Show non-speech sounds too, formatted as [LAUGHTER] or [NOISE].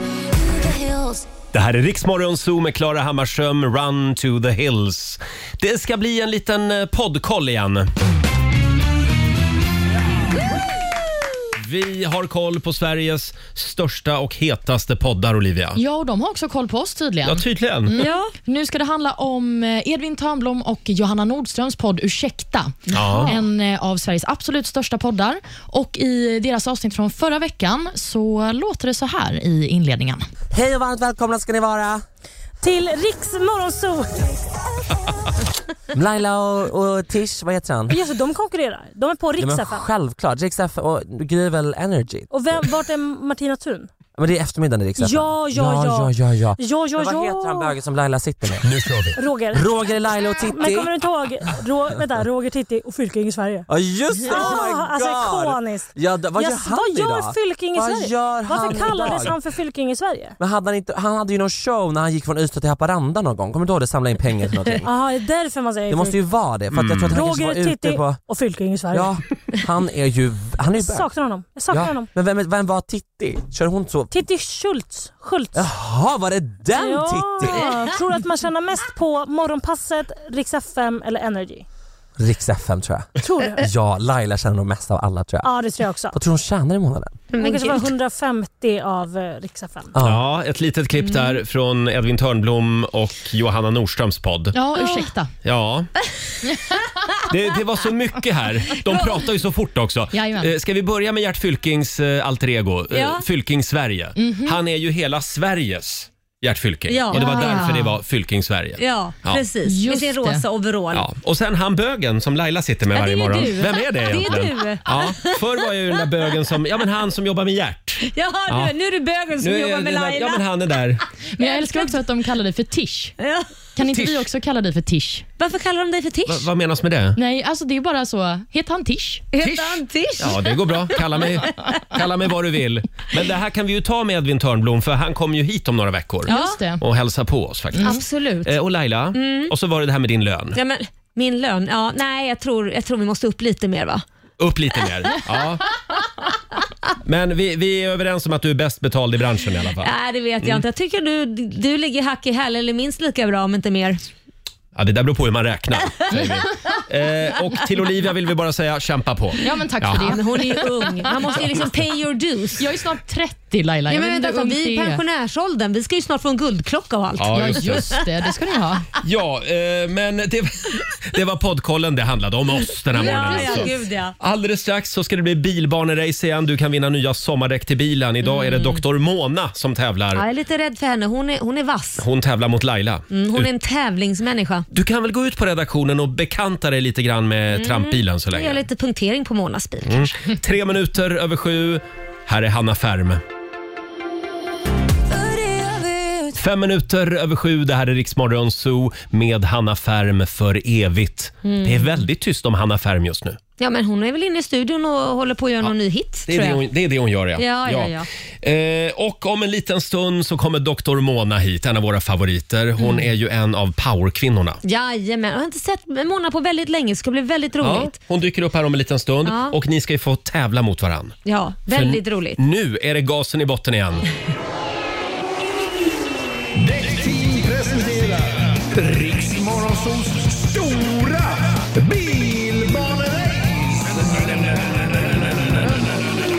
Det här är Riksmorgon Zoo med Klara Hammarström, Run to the hills. Det ska bli en liten eh, poddkoll igen. Vi har koll på Sveriges största och hetaste poddar, Olivia. Ja, och de har också koll på oss tydligen. Ja, tydligen. Ja, Nu ska det handla om eh, Edvin Törnblom och Johanna Nordströms podd Ursäkta. Ja. En eh, av Sveriges absolut största poddar. Och I deras avsnitt från förra veckan så låter det så här i inledningen. Hej och varmt välkomna ska ni vara till Riks Morgonzoo. Laila och, och Tish, vad heter han? Ja, så de konkurrerar. De är på Ja, riks men självklart, Rix F och Gry är väl Energy? Och vem, vart är Martina Thun? Men det är eftermiddagen i Rix FM. Ja, ja, ja, ja. ja, ja. Ja, ja, Men vad heter han ja. bögen som Laila sitter med? Roger. Roger, Laila och Men Titti? kommer du inte ihåg? Ro, vänta, Roger, Titti och Fylking i Sverige. Ja just det, oh my Ja, god! alltså ikoniskt. Ja, d- vad gör Yes, han vad gör idag? Fylking i Vad Sverige? gör han Varför kallades idag? han för Fylking i Sverige? Men hade han, inte, han hade ju någon show när han gick från Ystad till Haparanda någon gång, kommer du ihåg det? Samla in pengar till någonting. Jaha, det är därför man säger Det måste ju vara det, för att jag tror att han kanske var Roger, ute Titti på... och Fylking i Sverige. Ja, han är ju, han är ju Jag bög. saknar honom. Jag saknar Ja, honom. men vem, vem var Titti? Kör hon så? Titti Schultz. Schultz. Jaha, var det den Titti? Tror du att man tjänar mest på Morgonpasset, Rix FM eller Energy? Rix FM tror jag. Tror du? Ja, Laila känner nog mest av alla tror jag. Ja, det tror jag också. Vad tror du hon tjänar i månaden? Hon kanske var 150 av eh, Rix FM. Ja, ett litet klipp Mm. där från Edvin Törnblom och Johanna Nordströms podd. Ja, ursäkta. Ja. [LAUGHS] Det, det var så mycket här. De pratar ju så fort också. Jajamän. Eh, Ska vi börja med Gert Fylkings eh, alter ego, eh, Ja. Mhm. Fylking-Sverige. Han är ju hela Sveriges Gert Fylking Ja. Ah. och det var Ja. därför det var Fylking-Sverige. ja, Ja. precis. Just Med sin det. rosa overall. Ja. Och sen han bögen som Laila sitter med Ja, varje det är morgon. du. Vem är det Det är egentligen? du. Ja, förr var jag ju den där bögen som, ja men han som jobbar med Gert. Jaha, Ja. Nu, nu är det bögen som Nu är jobbar jag med den där- Laila. Ah, Ja men han är där. Men jag älskar också att de kallar dig för Tish. Ja. Kan inte Tish. vi också kalla dig för Tish? Varför kallar de dig för Tish? Va, vad menas med det? Nej, alltså det är bara så. Heter han Tish? Heter han Tish? Ja, det går bra. Kalla mig, kalla mig vad du vill. Men det här kan vi ju ta med Edvin Törnblom för han kommer ju hit om några veckor Just det. och hälsa på oss faktiskt. Mm. Mm. Absolut. Mm. Eh, och Laila, och så var det det här med din Eh. lön. Ja, men, min lön? Ja, nej, jag tror, jag tror vi måste upp lite mer va? Upp lite mer. [LAUGHS] Ja. Men vi, vi är överens om att du är bäst betald i branschen i alla fall. Mm. Nej, det vet Mm. jag inte. Jag tycker du, du ligger hack i häl eller minst lika bra om inte mer. Ja, det där beror på hur man räknar. Säger vi. Eh, och till Olivia vill vi bara säga, kämpa på. Ja, men tack Ja. för Ja, det. men hon är ju ung. Man måste ju liksom pay your dues. Jag är snart 30. 30 Laila. Ja, Jag men vet inte vänta, hur alltså, ungt vi är i det är. pensionärsåldern. Vi ska ju snart få en guldklocka och allt. Ja, just det. Det ska ni ha. Ja, eh, men det, det var poddkollen det handlade om oss den här Ja, morgonen. ja, alltså. gud, ja. Alldeles strax så ska det bli bilbanerace igen. Du kan vinna nya sommardäck till bilen. Idag är det Dr. Mona som Mm. Ja, jag tävlar. är lite rädd för henne. Hon är, hon är vass. Hon tävlar mot Laila. Mm, hon är Du- en tävlingsmänniska. Du kan väl gå ut på redaktionen och bekanta dig lite grann med Eh, Mm. trampbilen så Jag gör länge. lite punktering på Monas bil. Mm. Tre minuter över sju. Här är Hanna Färm. Fem minuter över sju, det här är Riksmorgon Zoo med Hanna Färm för evigt. Mm. Det är väldigt tyst om Hanna Färm just nu. Ja, men hon är väl inne i studion och håller på att göra någon ny hit, Det är tror det, jag. hon, det är det hon gör, ja. Ja, ja, Eh, och om en liten stund så kommer Dr. Mona hit, en av våra favoriter. Hon Mm. är ju en av powerkvinnorna. Jajamän. Jag har inte sett Mona på väldigt länge, så det ska bli väldigt Ja, roligt. hon dyker upp här om en liten stund Ja. och ni ska ju få tävla mot varann. Ja, väldigt För roligt. Nu är det gasen i botten igen. Däckteam presenterar Riksmorgonsols stora Eh,